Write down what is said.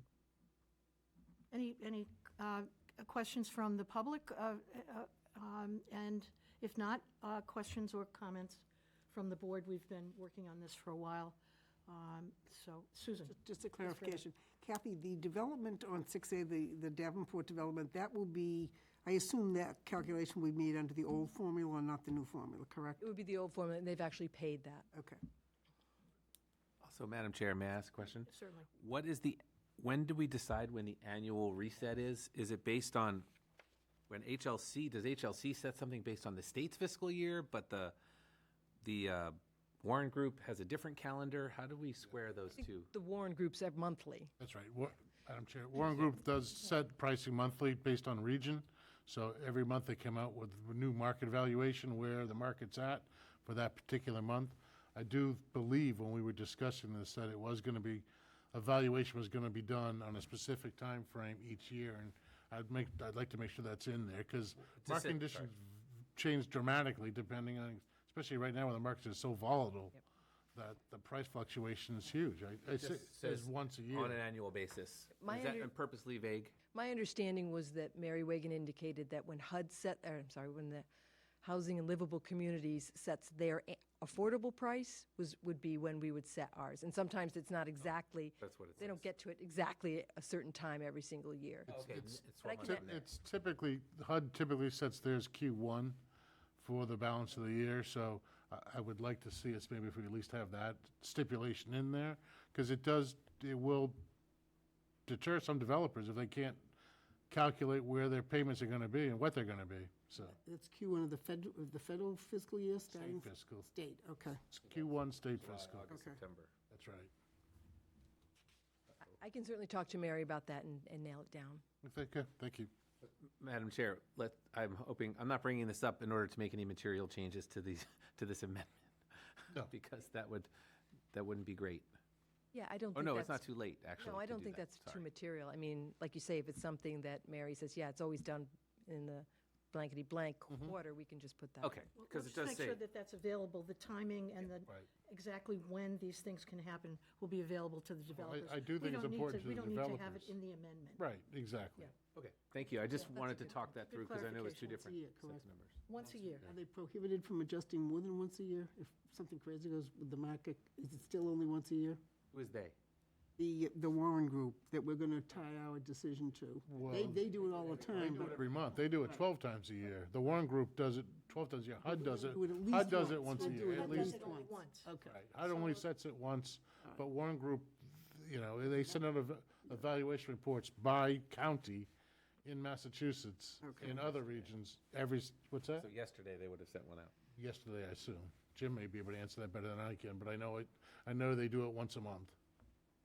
Any, any uh, questions from the public? Uh, uh, um, And if not, uh, questions or comments from the board? We've been working on this for a while. Um, So, Susan? Just a clarification. Kathy, the development on 6A, the the Davenport development, that will be, I assume that calculation we made under the old formula and not the new formula, correct? It would be the old formula, and they've actually paid that. Okay. So, Madam Chair, may I ask a question? Certainly. What is the, when do we decide when the annual reset is? Is it based on, when HLC, does HLC set something based on the state's fiscal year, but the, the uh, Warren Group has a different calendar? How do we square those two? The Warren Groups are monthly. That's right. Wa- Madam Chair, Warren Group does set pricing monthly based on region. So every month they come out with a new market valuation where the market's at for that particular month. I do believe when we were discussing this that it was going to be, a valuation was going to be done on a specific time frame each year. And I'd make, I'd like to make sure that's in there because market it, conditions change dramatically depending on, especially right now when the markets are so volatile that the price fluctuation is huge. I, I say, Says it's once a year. On an annual basis. My Is that under- purposely vague? My understanding was that Mary Wagon indicated that when HUD set, or I'm sorry, when the Housing and Livable Communities sets their a- affordable price was, would be when we would set ours. And sometimes it's not exactly. Oh, That's what it They don't says. get to it exactly a certain time every single year. Okay, it's But I one can- on there. It's typically, HUD typically sets theirs Q1 for the balance of the year, so I I would like to see us, maybe if we at least have that stipulation in there, because it does, it will deter some developers if they can't calculate where their payments are going to be and what they're going to be, so. That's Q1 of the federal, the federal fiscal year starting? fiscal. State, okay. It's Q1 state fiscal, August, September. that's right. I can certainly talk to Mary about that and, and nail it down. Thank you, thank you. Madam Chair, let, I'm hoping, I'm not bringing this up in order to make any material changes to these, to this amendment. No. Because that would, that wouldn't be great. Yeah, I don't Oh, think no, that's. it's not too late, actually. No, I to don't do think that. that's too Sorry. material. I mean, like you say, if it's something that Mary says, yeah, it's always done in the blankety blank quarter, we can just put that. Mm-hmm. Okay, because it Just does make say, sure that that's available, the timing and the, right. exactly when these things can happen will be available to the developers. I do We think it's don't need important to We the don't need to have it developers. in the amendment. Right, exactly. okay, thank you. I just wanted to talk that good through because I know it's two clarification. Yeah, correct. different sets of numbers. Once a year. Are they prohibited from adjusting more than once a year? If something crazy goes with the market, is it still only once a year? Who is they? The, the Warren Group that we're going to tie our decision to. They, they do it all the time, but Every month, they do it 12 times a year. The Warren Group does it 12 times a year, HUD does it, Do it at least HUD does it once. once a We'll do it year, at at Does least. it only once. Okay. Right. HUD only sets it once, but Warren Group, you know, they send out eva- evaluation reports by county in Massachusetts, in other regions, every, s- what's So that? yesterday, they would have sent one out. Yesterday, I assume. Jim may be able to answer that better than I can, but I know it, I know they do it once a month.